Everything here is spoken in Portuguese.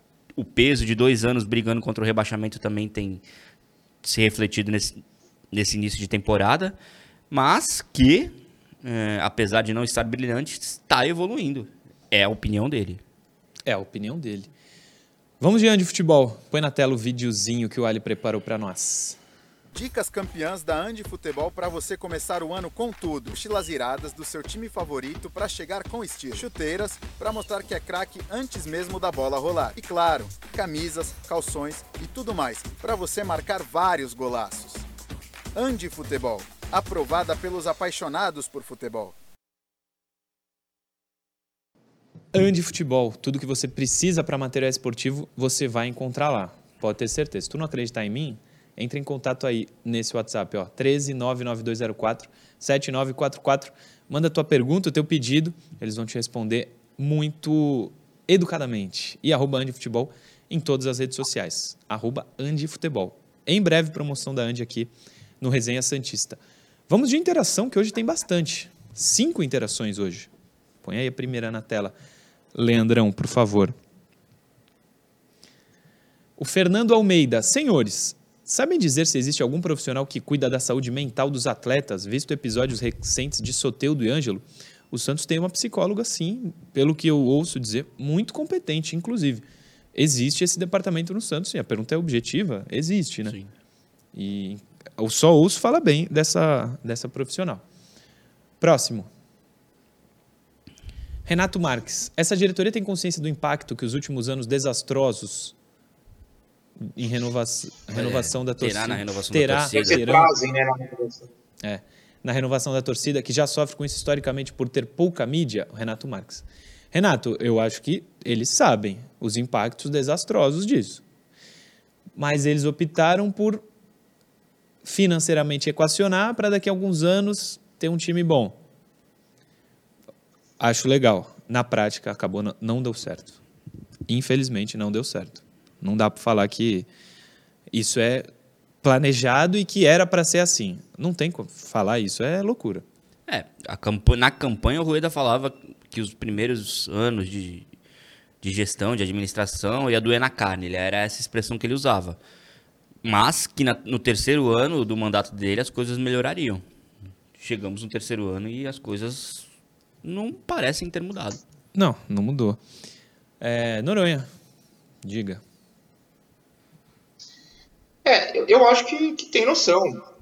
o peso de dois anos brigando contra o rebaixamento também tem se refletido nesse, nesse início de temporada, mas que, é, apesar de não estar brilhante, está evoluindo. É a opinião dele. É a opinião dele. Vamos diante de futebol. Põe na tela o videozinho que o Ali preparou para nós. Dicas campeãs da Andi Futebol para você começar o ano com tudo. Mochilas iradas do seu time favorito para chegar com estilo. Chuteiras para mostrar que é craque antes mesmo da bola rolar. E claro, camisas, calções e tudo mais para você marcar vários golaços. Andi Futebol, aprovada pelos apaixonados por futebol. Ande Futebol, tudo que você precisa para material esportivo, você vai encontrar lá. Pode ter certeza. Se tu não acreditar em mim, Entre em contato aí nesse WhatsApp, ó, 13 99204 7944. Manda tua pergunta, o teu pedido, eles vão te responder muito educadamente. E arroba Andifutebol em todas as redes sociais. Arroba. Em breve, promoção da Andi aqui no Resenha Santista. Vamos de interação, que hoje tem bastante. Cinco interações hoje. Põe aí a primeira na tela. Leandrão, por favor. O Fernando Almeida. Senhores, sabem dizer se existe algum profissional que cuida da saúde mental dos atletas, visto episódios recentes de Soteudo e Ângelo? O Santos tem uma psicóloga, sim, pelo que eu ouço dizer, muito competente, inclusive. Existe esse departamento no Santos, sim. A pergunta é objetiva? Existe, né? Sim. E eu só ouço falar bem dessa, dessa profissional. Próximo. Renato Marques. Essa diretoria tem consciência do impacto que os últimos anos desastrosos em renova renovação da torcida terá na renovação terá, da torcida. Trazem, né, na renovação. é, na renovação da torcida, que já sofre com isso historicamente por ter pouca mídia, o Renato Marques. Renato, eu acho que eles sabem os impactos desastrosos disso. Mas eles optaram por financeiramente equacionar para daqui a alguns anos ter um time bom. Acho legal. Na prática, acabou não- não deu certo. Infelizmente, não deu certo. Não dá para falar que isso é planejado e que era para ser assim. Não tem como falar isso, é loucura. É, a campa- na campanha o Rueda falava que os primeiros anos de, de gestão, de administração, ia doer na carne. Ele era essa expressão que ele usava. Mas que na- no terceiro ano do mandato dele as coisas melhorariam. Chegamos no terceiro ano e as coisas não parecem ter mudado. Não, não mudou. É, Noronha, diga. É, eu, eu acho que, que tem noção.